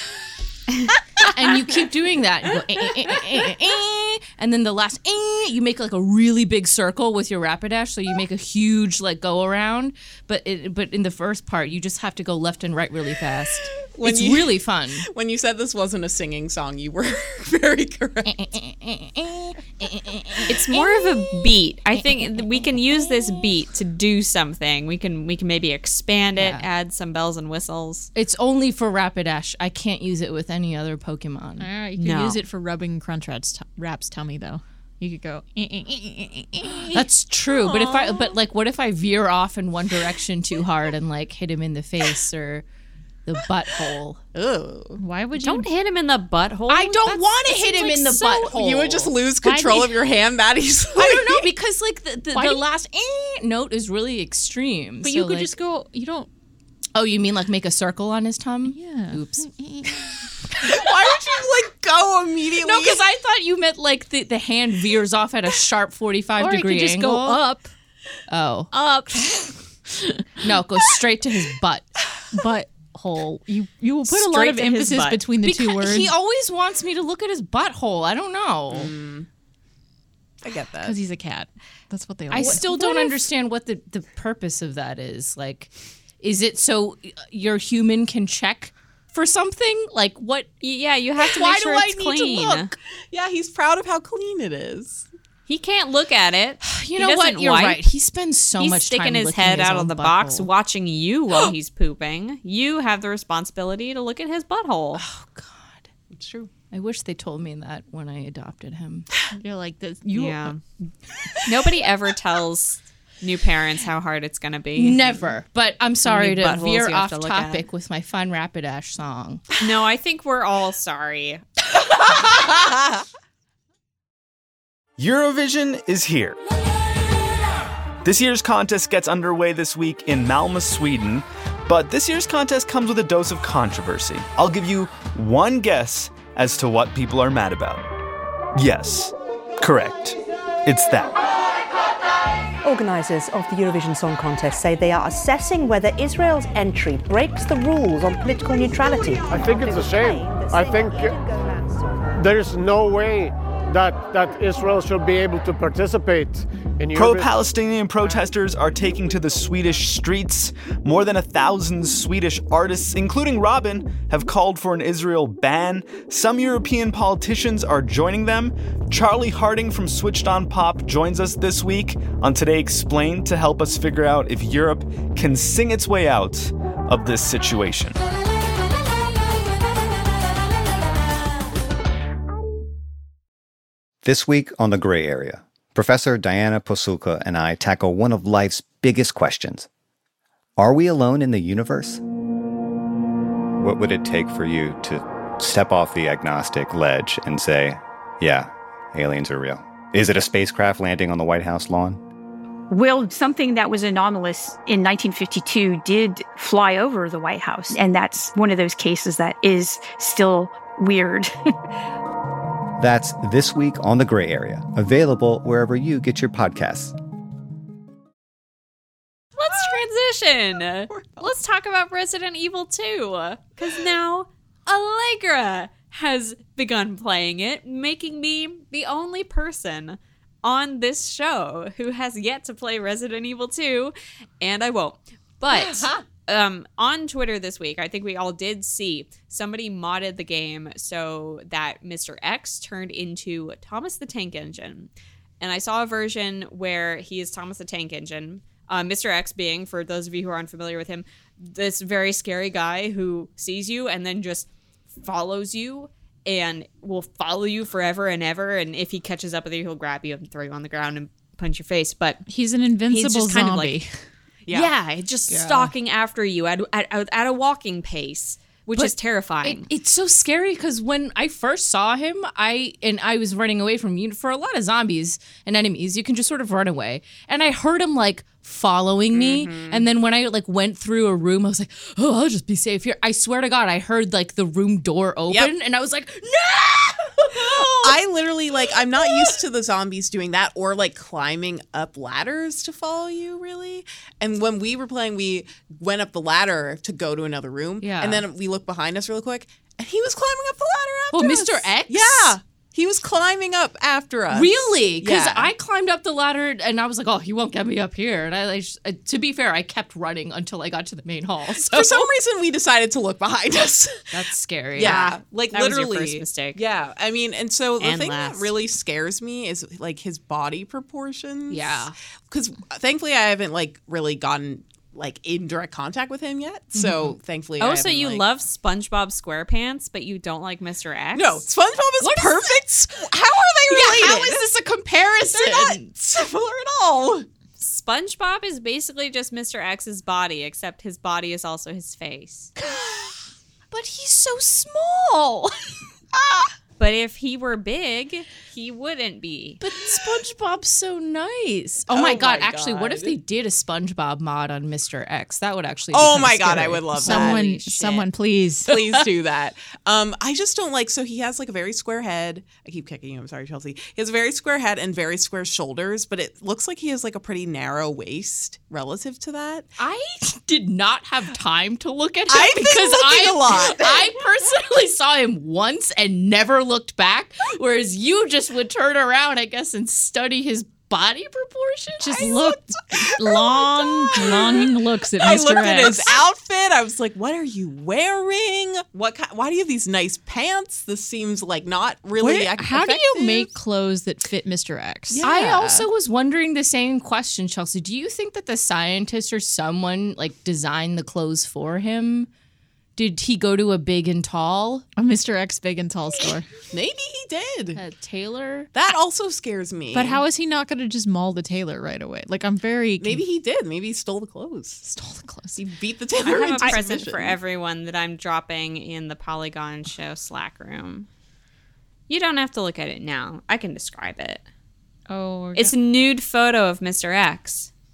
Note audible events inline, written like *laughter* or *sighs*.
and you keep doing that. You go, "Eh, eh, eh, eh, eh, eh," and then the last, eh, you make like a really big circle with your Rapidash, so you make a huge like go around. But it, but in the first part, you just have to go left and right really fast. it's you- really fun. When you said this wasn't a singing song, you were *laughs* very correct. It's more of a beat. I think th- we can use this beat to do something. We can we can maybe expand it, add some bells and whistles. It's only for Rapidash. I can't use it with any other Pokemon. All right, you could No. use it for rubbing crunch wraps, t- wraps tummy though. You could go. "Eh, eh, eh, eh, eh, eh." That's true. But if I but like what if I veer off in one direction too hard and like hit him in the face or the butthole. Oh. Why would you? Don't hit him in the butthole. I don't That's- want to that seems hit him like in the so- butthole. You would just lose Why control did- of your hand that *laughs* easily. I don't know because like the the, Why the do- last eh note is really extreme. But So, you could like- just go. You don't. oh, you mean like make a circle on his tum? Yeah. Oops. Why would you like go immediately? No, because I thought you meant like the, the hand veers off at a sharp forty five Or you degree could just angle. go up, Oh up, no, go straight to his *laughs* butt. *laughs* butthole. You you will put a lot Straight of to his emphasis butt. between the two Because words. He always wants me to look at his butthole. I don't know. Mm. I get that. because he's a cat. That's what they. All I still don't understand what the, the purpose of that is. Like, is it so uh, your human can check for something? Like, what? Yeah, you have to Why make sure do I it's need to clean. look? Yeah, he's proud of how clean it is. He can't look at it. *sighs* You He know what? doesn't You're wipe. right. He spends so he's much sticking time his looking at head out own of the box, butthole. watching you *gasps* while he's pooping. You have the responsibility to look at his *sighs* butthole. Oh God, It's true. I wish they told me that when I adopted him. You're like this. You. *laughs* yeah. Nobody ever tells new parents how hard it's going to be. Never. But I'm sorry many to buttholes veer you have off to look at. topic with my fun Rapid Ash song. No, I think we're all sorry. Eurovision is here. This year's contest gets underway this week in Malmö, Sweden, but this year's contest comes with a dose of controversy. I'll give you one guess as to what people are mad about. Yes, correct. It's that. Organisers of the Eurovision Song Contest say they are assessing whether Israel's entry breaks the rules on political neutrality. I think it's a shame. I think there is no way that, that Israel should be able to participate in Pro Eurovision. Palestinian protesters are taking to the Swedish streets. More than a thousand Swedish artists, including Robin, have called for an Israel ban. Some European politicians are joining them. Charlie Harding from Switched On Pop joins us this week on Today Explained to help us figure out if Europe can sing its way out of this situation. This week on The Gray Area, Professor Diana Posuka and I tackle one of life's biggest questions Are we alone in the universe? What would it take for you to step off the agnostic ledge and say, yeah, aliens are real? Is it a spacecraft landing on the White House lawn? Well, something that was anomalous in 1952 did fly over the White House. And that's one of those cases that is still weird. That's This Week on The Gray Area, available wherever you get your podcasts. Let's transition. Let's talk about Resident Evil 2. Because now Allegra has begun playing it, making me the only person on this show who has yet to play Resident Evil 2, and I won't. But. Um, on Twitter this week, I think we all did see somebody modded the game so that Mr. X turned into Thomas the Tank Engine and I saw a version where he is Thomas the Tank Engine. Uh, Mr. X being, for those of you who are unfamiliar with him, this very scary guy who sees you and then just follows you and will follow you forever and ever. And if he catches up with you, he'll grab you and throw you on the ground and punch your face. But He's an invincible just zombie. kind of like- *laughs* yeah, it's just stalking after you at, at, at a walking pace, which is It, terrifying. it's so scary because when I first saw him, I and I was running away from you. For a lot of zombies and enemies, you can just sort of run away. And I heard him like following me. Mm-hmm. And then when I like went through a room, I was like, "Oh, I'll just be safe here." I swear to God, I heard like the room door open, and I was like, "No!" I literally like I'm not used to the zombies doing that or like climbing up ladders to follow you really. And when we were playing, we went up the ladder to go to another room. Yeah. And then we looked behind us really quick, and he was climbing up the ladder after Oh, Mr. us. X? Yeah. He was climbing up after us. *laughs* Really? Because Yeah. I climbed up the ladder and I was like, "Oh, he won't get me up here." And I, like, sh- uh, to be fair, I kept running until I got to the main hall. *laughs* So For some reason, we decided to look behind us. *laughs* that's scary. Yeah, like That was your literally first mistake. Yeah, I mean, and so the And thing last. that really scares me is like his body proportions. Yeah. because thankfully I haven't like really gotten like in direct contact with him yet. So thankfully, I oh, so haven't, you like- love SpongeBob SquarePants, but you don't like Mr. X? no SpongeBob is perfect. How are they related? Yeah, how is this a comparison? They're not similar at all? SpongeBob is basically just Mr. X's body, except his body is also his face. But he's so small. *laughs* But if he were big, he wouldn't be. But SpongeBob's so nice. Oh, my god! actually, what if they did a SpongeBob mod on Mr. X? That would actually. Oh become my God, scary. I would love that. Someone, someone, please. please do that. Um, I just don't like. So he has like a very square head. I keep kicking you. I'm sorry, Chelsea. He has a very square head and very square shoulders, but it looks like he has like a pretty narrow waist relative to that. I did not have time to look at him I've been because I looking a lot. *laughs* I personally saw him once and never looked back, whereas you just would turn around, I guess, and study his body proportions. Just looked Oh long, longing looks *laughs* at Mr. I looked at X. his outfit. I was like, "What are you wearing? What? Kind, why do you have these nice pants? This seems like not really. Where- ac- how do you effective." make clothes that fit Mr. X? I also was wondering the same question, Chelsea. Do you think that the scientist or someone like designed the clothes for him? Did he go to a big and tall? A Mr. X big and tall store. Maybe he did. *laughs* A tailor? That also scares me. but how is he not going to just maul the tailor right away? Like I'm very Maybe he did. Maybe he stole the clothes. stole the clothes. *laughs* He beat the I tailor have into a present submission. for everyone that I'm dropping in the Polygon Show Slack room. You don't have to look at it now. I can describe it. Oh, we're It's a nude photo of Mr. X. gonna-